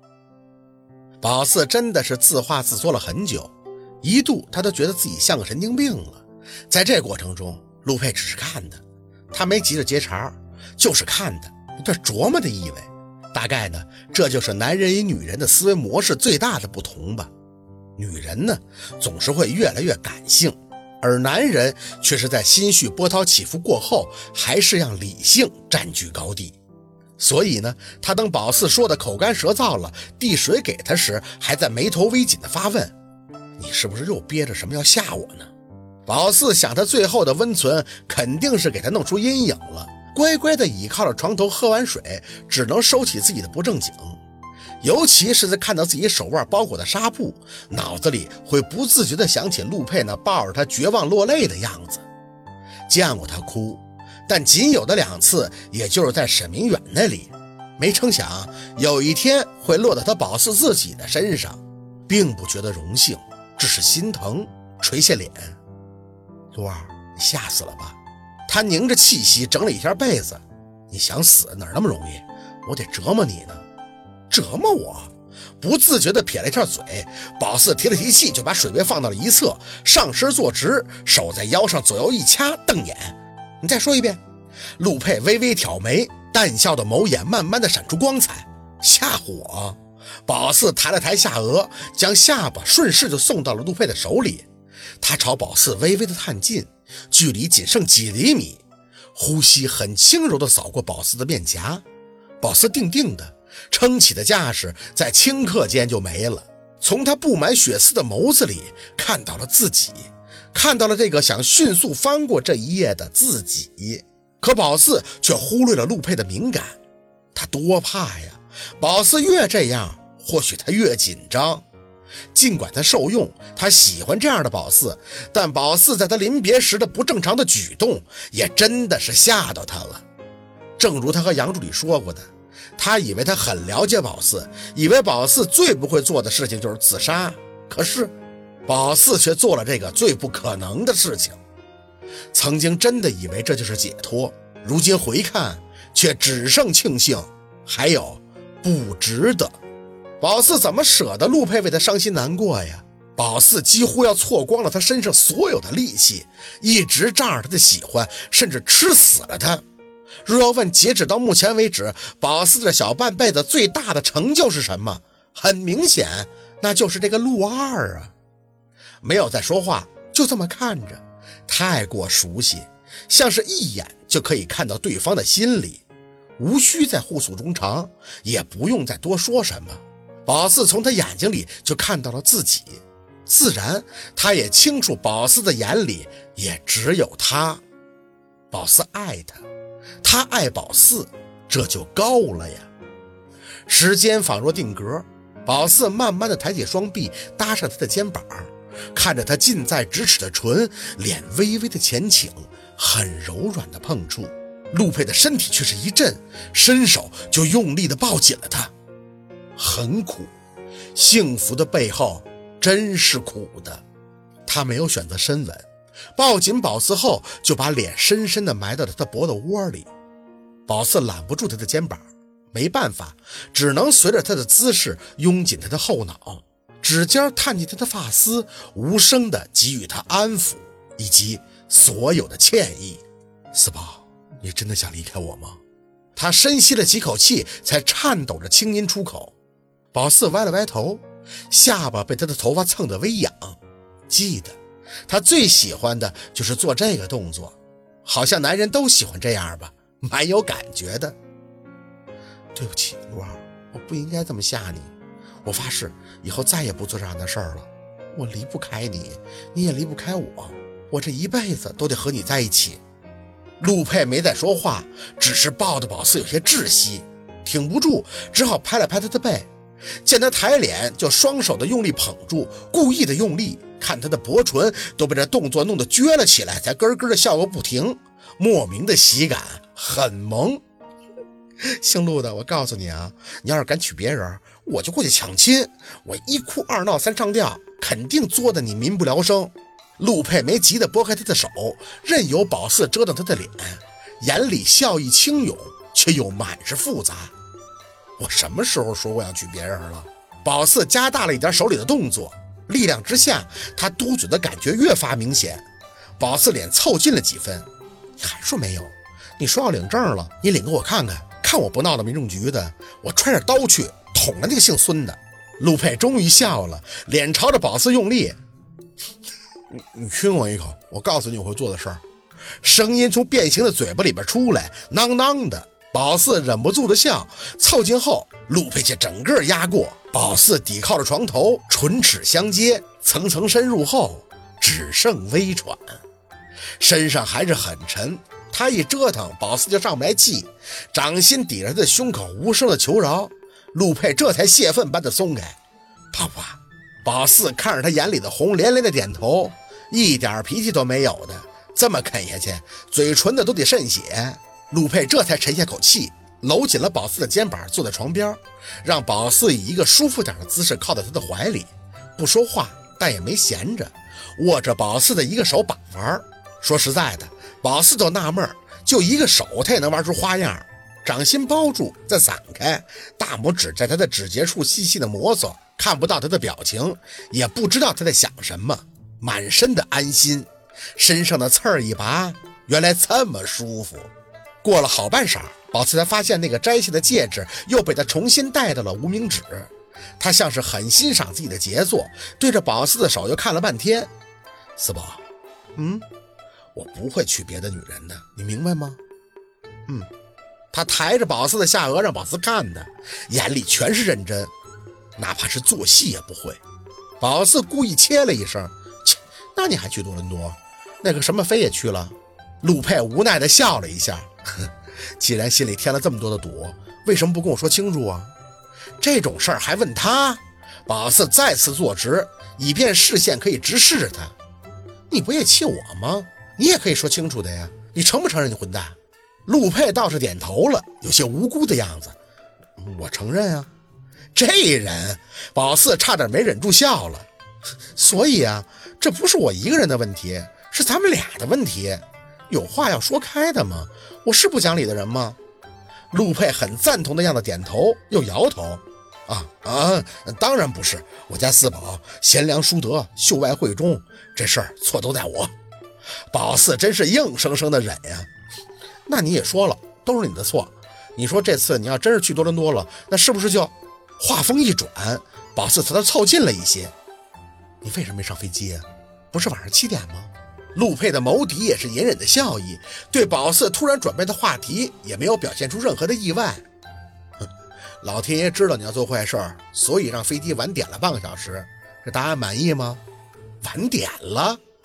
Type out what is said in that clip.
宝四真的是自画自作了很久，一度他都觉得自己像个神经病了。在这过程中，陆佩只是看的，他没急着接茬，就是看的，有点琢磨的意味。大概呢，这就是男人与女人的思维模式最大的不同吧。女人呢，总是会越来越感性。而男人却是在心绪波涛起伏过后，还是让理性占据高地。所以呢，他等宝四说的口干舌燥了，递水给他时，还在眉头微紧的发问：“你是不是又憋着什么要吓我呢？”宝四想，他最后的温存肯定是给他弄出阴影了，乖乖的倚靠着床头，喝完水，只能收起自己的不正经。尤其是在看到自己手腕包裹的纱布，脑子里会不自觉地想起陆佩那抱着他绝望落泪的样子。见过他哭，但仅有的两次，也就是在沈明远那里。没成想有一天会落到他宝四自己的身上，并不觉得荣幸，只是心疼，垂下脸。陆儿，你吓死了吧？他凝着气息整理一下被子。你想死哪那么容易？我得折磨你呢。折磨我，不自觉地撇了一下嘴。宝四提了提气，就把水杯放到了一侧，上身坐直，手在腰上左右一掐，瞪眼。你再说一遍。陆佩微微挑眉，淡笑的眸眼慢慢的闪出光彩，吓唬我。宝四抬了抬下颚，将下巴顺势就送到了陆佩的手里。他朝宝四微微的探近，距离仅剩几厘米，呼吸很轻柔的扫过宝四的面颊。宝四定定的。撑起的架势在顷刻间就没了。从他布满血丝的眸子里看到了自己，看到了这个想迅速翻过这一页的自己。可宝四却忽略了陆佩的敏感，他多怕呀！宝四越这样，或许他越紧张。尽管他受用，他喜欢这样的宝四，但宝四在他临别时的不正常的举动，也真的是吓到他了。正如他和杨助理说过的。他以为他很了解宝四，以为宝四最不会做的事情就是自杀。可是，宝四却做了这个最不可能的事情。曾经真的以为这就是解脱，如今回看，却只剩庆幸，还有不值得。宝四怎么舍得陆佩为他伤心难过呀？宝四几乎要错光了他身上所有的力气，一直仗着他的喜欢，甚至吃死了他。若要问截止到目前为止，宝四这小半辈子最大的成就是什么？很明显，那就是这个陆二啊！没有再说话，就这么看着，太过熟悉，像是一眼就可以看到对方的心里，无需再互诉衷肠，也不用再多说什么。宝四从他眼睛里就看到了自己，自然，他也清楚，宝四的眼里也只有他。宝四爱他。他爱宝四，这就够了呀。时间仿若定格，宝四慢慢的抬起双臂，搭上他的肩膀，看着他近在咫尺的唇，脸微微的前倾，很柔软的碰触。陆佩的身体却是一震，伸手就用力的抱紧了他。很苦，幸福的背后真是苦的。他没有选择深吻。抱紧宝四后，就把脸深深地埋到了他的脖子窝里。宝四揽不住他的肩膀，没办法，只能随着他的姿势拥紧他的后脑，指尖探进他的发丝，无声地给予他安抚以及所有的歉意。四宝，你真的想离开我吗？他深吸了几口气，才颤抖着轻音出口。宝四歪了歪头，下巴被他的头发蹭得微痒。记得。他最喜欢的就是做这个动作，好像男人都喜欢这样吧，蛮有感觉的。对不起，陆儿，我不应该这么吓你。我发誓以后再也不做这样的事儿了。我离不开你，你也离不开我，我这一辈子都得和你在一起。陆佩没再说话，只是抱的宝四有些窒息，挺不住，只好拍了拍他的背。见他抬脸，就双手的用力捧住，故意的用力。看他的薄唇都被这动作弄得撅了起来，才咯咯的笑个不停，莫名的喜感，很萌。姓陆的，我告诉你啊，你要是敢娶别人，我就过去抢亲，我一哭二闹三上吊，肯定作的你民不聊生。陆佩没急的拨开他的手，任由宝四折腾他的脸，眼里笑意轻涌，却又满是复杂。我什么时候说过要娶别人了？宝四加大了一点手里的动作，力量之下，他嘟嘴的感觉越发明显。宝四脸凑近了几分，还说没有？你说要领证了，你领给我看看，看我不闹到民政局的，我揣着刀去捅了那个姓孙的。陆佩终于笑了，脸朝着宝四用力。你你亲我一口，我告诉你我会做的事儿。声音从变形的嘴巴里边出来，囔囔的。宝四忍不住的笑，凑近后，陆佩却整个压过。宝四抵靠着床头，唇齿相接，层层深入后，只剩微喘，身上还是很沉。他一折腾，宝四就上不来气，掌心抵着他的胸口，无声的求饶。陆佩这才泄愤般的松开。啪啪。宝四看着他眼里的红，连连的点头，一点脾气都没有的，这么啃下去，嘴唇的都得渗血。陆佩这才沉下口气，搂紧了宝四的肩膀，坐在床边，让宝四以一个舒服点的姿势靠在他的怀里，不说话，但也没闲着，握着宝四的一个手把玩。说实在的，宝四都纳闷，就一个手他也能玩出花样。掌心包住，再散开，大拇指在他的指节处细细的摩挲。看不到他的表情，也不知道他在想什么，满身的安心，身上的刺儿一拔，原来这么舒服。过了好半晌，宝四才发现那个摘下的戒指又被他重新戴到了无名指。他像是很欣赏自己的杰作，对着宝四的手又看了半天。四宝，嗯，我不会娶别的女人的，你明白吗？嗯，他抬着宝四的下颚让宝四看的，眼里全是认真。哪怕是做戏也不会。宝四故意切了一声：“切，那你还去多伦多？那个什么飞也去了。”陆佩无奈地笑了一下：“，既然心里添了这么多的堵，为什么不跟我说清楚啊？这种事儿还问他？”宝四再次坐直，以便视线可以直视着他：“你不也气我吗？你也可以说清楚的呀。你承不承认你混蛋？”陆佩倒是点头了，有些无辜的样子：“我承认啊。”这人，宝四差点没忍住笑了。所以啊，这不是我一个人的问题，是咱们俩的问题。有话要说开的嘛。我是不讲理的人吗？陆佩很赞同的样子，点头又摇头。啊啊，当然不是。我家四宝贤良淑德，秀外慧中，这事儿错都在我。宝四真是硬生生的忍呀。那你也说了，都是你的错。你说这次你要真是去多伦多了，那是不是就？话锋一转，宝四朝他凑近了一些。你为什么没上飞机啊？不是晚上七点吗？陆佩的眸底也是隐忍的笑意，对宝四突然转变的话题也没有表现出任何的意外。哼，老天爷知道你要做坏事，所以让飞机晚点了半个小时。这答案满意吗？晚点了，